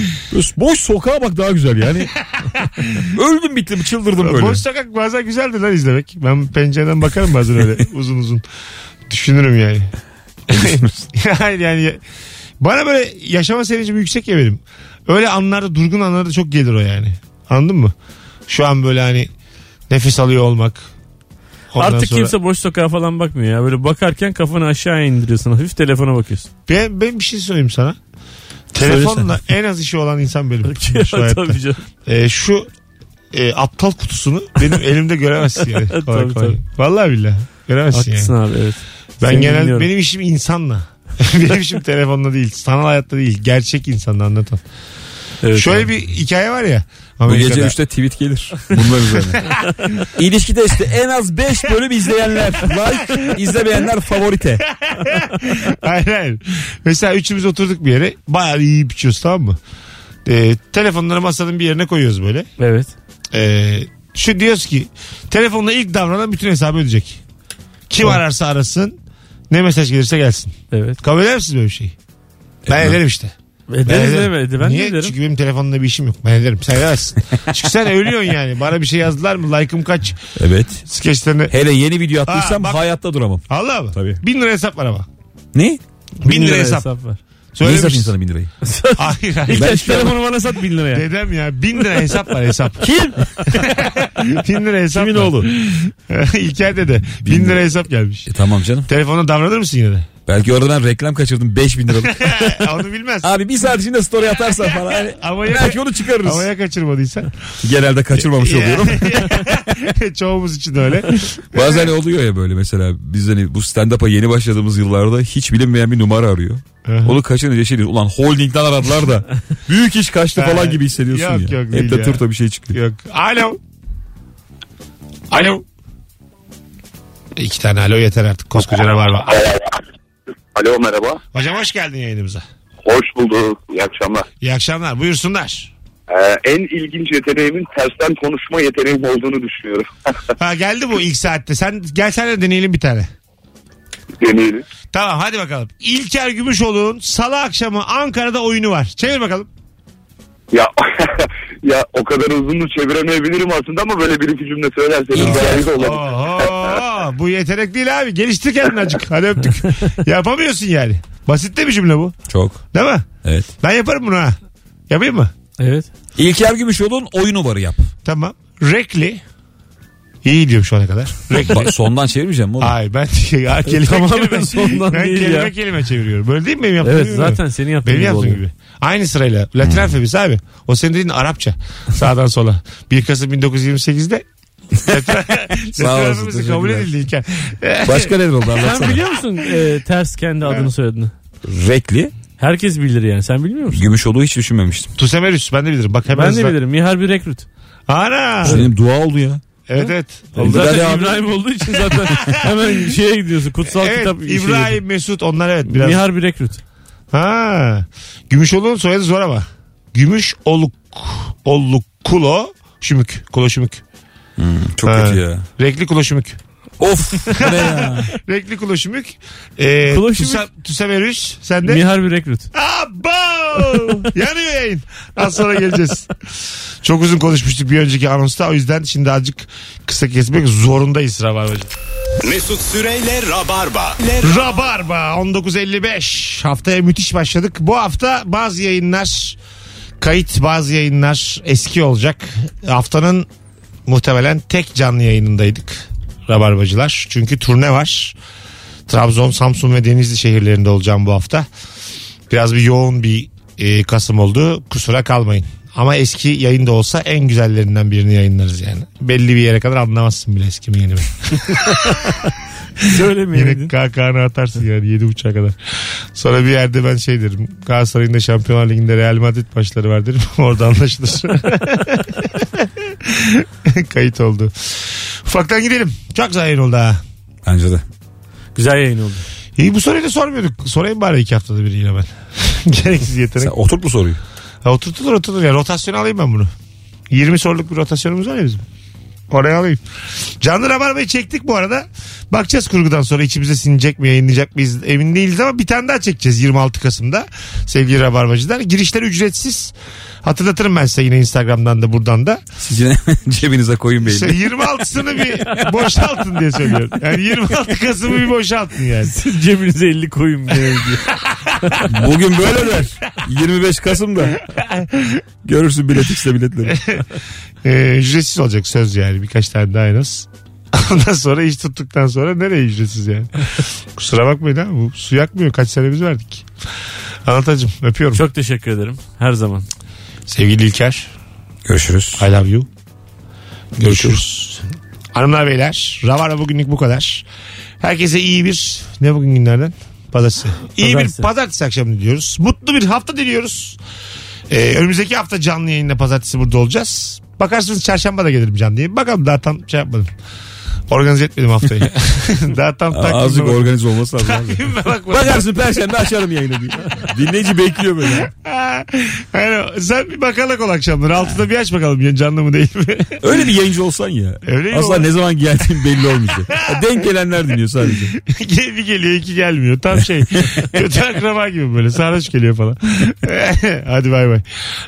Boş sokağa bak daha güzel yani. Öldüm bittim çıldırdım böyle. Boş sokak bazen güzeldir lan izlemek. Ben pencereden bakarım bazen öyle uzun uzun. Düşünürüm yani. Hayır yani bana böyle yaşama sevincim yüksek ya benim. Öyle anlarda durgun anlarda çok gelir o yani. Anladın mı? Şu an böyle hani nefes alıyor olmak. Ondan Artık sonra- kimse boş sokağa falan bakmıyor ya. Böyle bakarken kafanı aşağı indiriyorsun. Hafif telefona bakıyorsun. Ben, ben bir şey söyleyeyim sana. Söyle Telefonla en az işi olan insan benim. şu hayatta. Tabii canım. Ee, şu e, aptal kutusunu benim elimde göremezsin yani. Kolay Tabii, kolay. tabii. Vallahi billahi göremezsin yani. Haklısın abi evet. Ben Seni genel dinliyorum. benim işim insanla. benim işim telefonla değil. Sanal hayatta değil. Gerçek insanla anlatan. Evet Şöyle abi. bir hikaye var ya. Bu Amerika'da. gece 3'te tweet gelir. Bunlar üzerine. İlişki testi en az 5 bölüm izleyenler. Like, izlemeyenler favorite. Hayır hayır. Mesela üçümüz oturduk bir yere. Bayağı bir yiyip içiyoruz tamam mı? Ee, telefonları masanın bir yerine koyuyoruz böyle. Evet. Ee, şu diyoruz ki telefonla ilk davranan bütün hesabı ödeyecek. Kim ararsa arasın. Ne mesaj gelirse gelsin. Evet. E, Kabul eder misiniz böyle bir şeyi? Ben ederim işte. Ederiz ederim. evet. Ben Niye? de ederim. Çünkü benim telefonda bir işim yok. Ben ederim. Sen edemezsin. Çünkü sen ölüyorsun yani. Bana bir şey yazdılar mı? Like'ım kaç? Evet. Skeçlerine. Hele yeni video attıysam Ha, bak- hayatta duramam. Allah mı? Tabii. Bin lira hesap var ama. Ne? Bin, lira, hesap. var. Niye Söylemiş. satayım sana bin lirayı? Hayır hayır. İlk Ben ben şu an- telefonu bana sat 1000 liraya. Dedem ya bin lira hesap var hesap. Kim? bin lira hesap Kimin var. oğlu? İlker dede. Bin lira hesap gelmiş. E, tamam canım. Telefonda davranır mısın yine de? Belki orada ben reklam kaçırdım 5000 liralık. Onu bilmez. Abi bir saat içinde story atarsan falan. hani Ama ya- belki onu çıkarırız. Havaya kaçırmadıysan. Genelde kaçırmamış oluyorum. Çoğumuz için de öyle. Bazen oluyor ya böyle mesela biz hani bu stand-up'a yeni başladığımız yıllarda hiç bilinmeyen bir numara arıyor. Aha. Onu kaçırınca şey diyor ulan holdingden aradılar da büyük iş kaçtı Ha. falan gibi hissediyorsun Yok, ya. yok, değil Hep de ya. turta bir şey çıkıyor. Yok. Alo. Alo. İki tane alo yeter artık. Koskoca rabarba. Alo. Alo merhaba. Hocam hoş geldin yayınımıza. Hoş bulduk. İyi akşamlar. İyi akşamlar. Buyursunlar. Ee, en ilginç yeteneğimin tersten konuşma yeteneğim olduğunu düşünüyorum. Ha geldi bu ilk saatte. Sen gel sen de deneyelim bir tane. Deneyelim. Tamam hadi bakalım. İlker Gümüşoğlu'nun salı akşamı Ankara'da oyunu var. Çevir bakalım. Ya ya o kadar uzunluğu çeviremeyebilirim aslında ama böyle bir iki cümle söylerseniz değerli olur. Oho, bu yetenek değil abi. Geliştir kendini azıcık. Hadi öptük. Yapamıyorsun yani. Basit de bir cümle bu. Çok. Değil mi? Evet. Ben yaparım bunu ha. Yapayım mı? Evet. İlker Gümüşoğlu'nun oyunu varı yap. Tamam. Rekli. İyi diyorum şu ana kadar. Bak, sondan çevirmeyeceğim mi oğlum? Ay ben şey, ya, kelime Tamamen kelime. sondan ben değil kelime ya. kelime çeviriyorum. Böyle değil mi benim yaptığım Evet gibi? zaten senin yaptığın Benim gibi yaptığım oluyor. Hmm. gibi. Aynı sırayla. Latin alfabesi abi. O senin dediğin Arapça. Sağdan sola. 1 Kasım 1928'de Latin- Latin Sağ olasın, alfabesi kabul teşekkürler. edildi İlker. Başka neler oldu anlatsana. Sen biliyor musun e, ters kendi adını soyadını? Rekli. Herkes bilir yani. Sen bilmiyor musun? Gümüşoğlu'yu hiç düşünmemiştim. Tusemerüs ben de bilirim. Bak hemen Ben de hızla- bilirim. Mihar bir E, rekrut. Ana. Benim dua oldu ya. Evet evet. Oldu. Hadi Zaten abi. İbrahim olduğu için zaten hemen şeye gidiyorsun. Kutsal Evet kitap şey işi İbrahim Mesut onlar evet gibi. biraz. Mihar bir rekrut. Ha. Gümüşoğlu'nun soyadı zor ama. Gümüş oluk oluk kulo şümük. Kulo şümük. Çok Ha. kötü ya. Renkli kulo şümük. Of. bu ne ya? Renkli kulo şümük. Ee, Kulo şümük. Tüsem- Tüsemerüş. Sen de. Mihar bir rekrut. Abo! Yanıyor yayın. Az sonra geleceğiz. Çok uzun konuşmuştuk bir önceki anonsta. O yüzden şimdi azıcık kısa kesmek zorundayız Rabarbacı. Mesut Süreyle Rabarba. Rabarba 19.55. Haftaya müthiş başladık. Bu hafta bazı yayınlar kayıt bazı yayınlar eski olacak. Haftanın muhtemelen tek canlı yayınındaydık. Rabarbacılar. Çünkü turne var. Trabzon, Samsun ve Denizli şehirlerinde olacağım bu hafta. Biraz bir yoğun bir e, Kasım oldu. Kusura kalmayın. Ama eski yayın da olsa en güzellerinden birini yayınlarız yani. Belli bir yere kadar anlamazsın bile eski mi yeni mi. Yine Söylemeyeydin. kahkahanı atarsın yani 7.30'a kadar. Sonra bir yerde ben şey derim. Galatasaray'ın da Şampiyonlar Ligi'nde Real Madrid maçları var derim. Orada anlaşılır. Kayıt oldu. Ufaktan gidelim. Çok zahir oldu ha. Bence de. Güzel yayın oldu. İyi bu soruyu da sormuyorduk. Sorayım bari iki haftada bir yine ben. Gereksiz yetenek. Sen otur bu soruyu. Ha, oturtulur oturtulur ya. Rotasyon alayım ben bunu. 20 soruluk bir rotasyonumuz var ya bizim. Oraya alayım. Canlı Rabarba'yı çektik bu arada. Bakacağız kurgudan sonra içimize sinecek mi yayınlayacak mıyız emin değiliz ama bir tane daha çekeceğiz 26 Kasım'da sevgili Rabarbacılar. Girişler ücretsiz. Hatırlatırım ben size yine Instagram'dan da buradan da. Siz yine cebinize koyun belli. İşte 26'sını bir boşaltın diye söylüyorum. Yani 26 Kasım'ı bir boşaltın yani. Siz cebinize 50 koyun diye. Bugün böyle der. 25 Kasım'da. Görürsün bilet işte biletleri. Ee, ücretsiz olacak söz yani birkaç tane daha en az. Ondan sonra iş tuttuktan sonra nereye ücretsiz yani? Kusura bakmayın ha bu su yakmıyor kaç sene biz verdik. Anlatacım öpüyorum. Çok teşekkür ederim. Her zaman. Sevgili İlker Görüşürüz. I love you. Görüşürüz. Hanımlar beyler Ravar'a bugünlük bu kadar. Herkese iyi bir ne bugün günlerden? Pazartesi. İyi Pazartesi. bir pazartesi akşamı diliyoruz. Mutlu bir hafta diliyoruz. Ee, önümüzdeki hafta canlı yayında pazartesi burada olacağız. Bakarsınız çarşamba da gelirim canlıya. Bakalım daha tam şey yapmadım. Organize etmedim haftayı. daha tam Aa, Azıcık takvime bak- organize olması lazım. abi. takvime bakmadım. Bakarsın perşembe açarım yayını diye. Dinleyici bekliyor böyle. Yani sen bir bakalak ol akşamları. Altıda bir aç bakalım ya canlı mı değil mi? Öyle bir yayıncı olsan ya. Öyle mi Asla o? ne zaman geldiğin belli olmayacak. Ya Denk gelenler dinliyor sadece. bir geliyor iki gelmiyor. Tam şey kötü akraba gibi böyle sarhoş geliyor falan. Hadi bay bay.